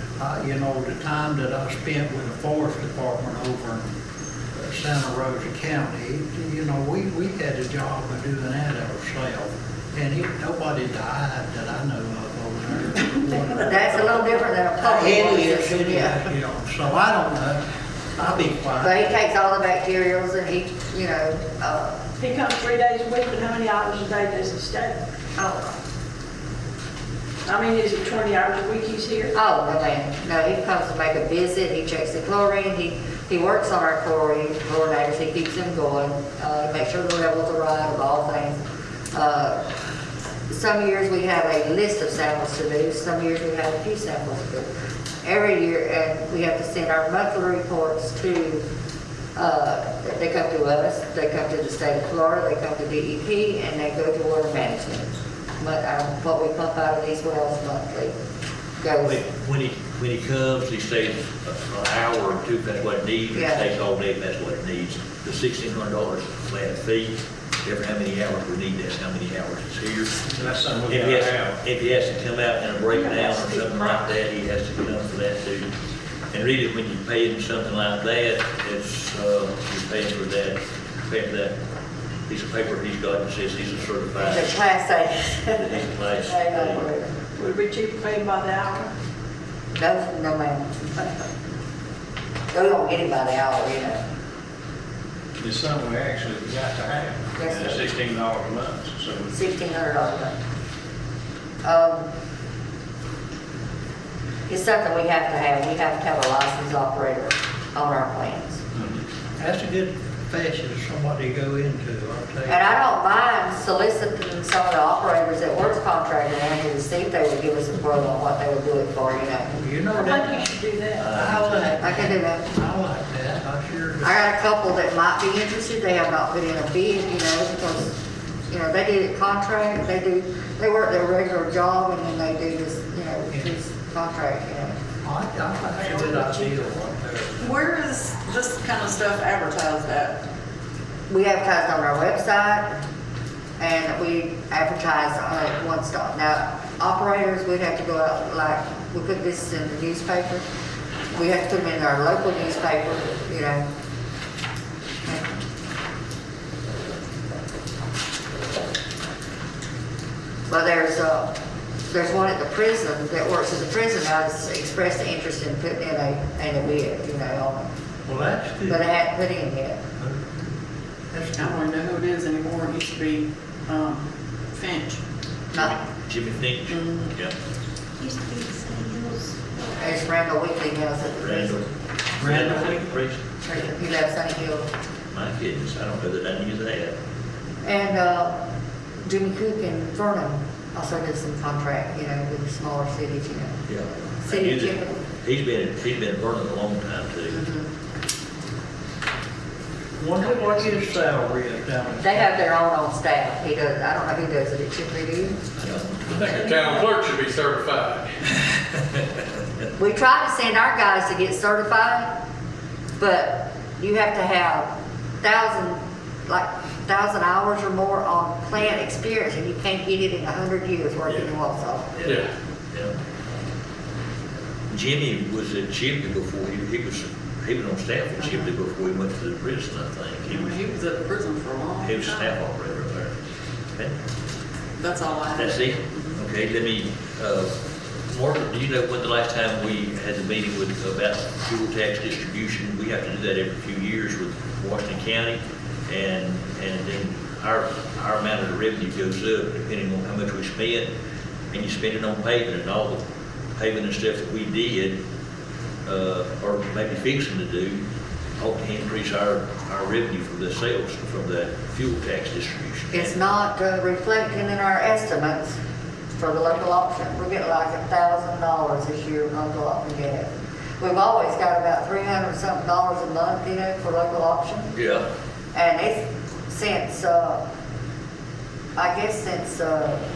I, you know, the time that I spent with the forest department over in uh, Santa Rosa County, you know, we, we had a job of doing that ourselves. And it, nobody died that I know of over there. But that's a little different than a public water It is, system, it is, yeah. you know, so I don't know. I'll be So he quiet. takes all the bacterials and he, you know, uh, He comes three days a week, but how many hours a day does he stay? oh, I mean, is it 20 hours a week he's here? oh, no, ma'am. No, he comes to make a visit, he checks the chlorine, he, he works on our chlorine, chlorinators, he keeps them going, uh, make sure the levels are right of all things. Uh, Some years we have a list of samples to do, some years we have a few samples to do. Every year, and we have to send our monthly reports to, uh, they come to us, they come to the state of Florida, they come to DEP, and they go to water management. But um, what we pump out of these wells monthly When goes, when he, when he comes, he stays a- an hour or two, if that's what it needs, he Yeah. stays all day, if that's what it needs. The sixteen hundred dollars flat fee, every how many hours we need, that's how many hours it's here. And that's something we If he gotta has, have. if he has to come out in a breakdown or something like that, he has to come for that too. And really, when you pay him something like that, it's, uh, you're paying for that, paying for that piece of paper he's got that says he's a certified. it's a class A. that he's a class They don't worry. A. Would it be cheaper for him by the hour? No, no, ma'am. They don't get it by the hour, you know. It's something we actually got to have. Yes, And it's sir. sixteen dollars a month, so sixteen hundred dollars. Um, it's something we have to have, we have to have a licensed operator on our plans. That's a good profession for somebody to go into, I'll tell you. And I don't mind soliciting some of the operators that works contracting around here to see if they would give us a quote on what they would do it for, you know. You know I that, think you should do that. I like, I can do that. I like that, I sure do. I got a couple that might be interested, they have not put in a bid, you know, because, you know, they did it contract, they do, they work their regular job and then they do this, you know, this contract, you know. I, I think it's a good idea right there. Where is this kind of stuff advertised at? We advertise on our website and we advertise on it one stop. Now, operators, we'd have to go out, like, we put this in the newspaper. We have to put them in our local newspaper, you know. Well, there's, uh, there's one at the prison that works at the prison now that's expressed an interest in putting in a, in a bid, you know, Well, that's good. but it hadn't put in yet. That's I don't good. even know who it is anymore. It used to be um, Finch. Not, Jimmy Finch, yeah, Used to be the same hills. It's Randall Weekly House at the Randall. prison. Randall, Priest, He left Sunny Hill. my goodness, I don't know that I knew that. And uh, Jimmy Cook and Vernon also did some contract, you know, with the smaller cities, you know. Yeah. I City knew of that. Kimball. He's been, he's been burning a long time too. Mm-hmm. wonder what his salary is down there. They have their own on staff. He does, I don't know if he does it at Chipley, do you? I don't- I think the town clerk should be certified. We try to send our guys to get certified, but you have to have thousand, like, thousand hours or more on plant experience, and you can't get it in a hundred years working in Walsall. Yeah. yeah. Jimmy was at Chipley before, he, he was, he was on staff at Chipley before he went to the prison, I think. He was, He was at the prison for a long he was time. staff operator there. Okay, That's all I That's have. it? Okay, let me, uh, Margaret, do you know when the last time we had the meeting with, about fuel tax distribution? We have to do that every few years with Washington County, and, and then our, our amount of the revenue goes up depending on how much we spend, and you spend it on paving and all the paving and stuff that we did, uh, or maybe fixing to do, ought to increase our, our revenue from the sales, from the fuel tax distribution. It's not uh, reflecting in our estimates for the local option. We're getting like a thousand dollars this year in local option gas. We've always got about three hundred something dollars a month, you know, for local option. Yeah. And it's since, uh, I guess since, uh,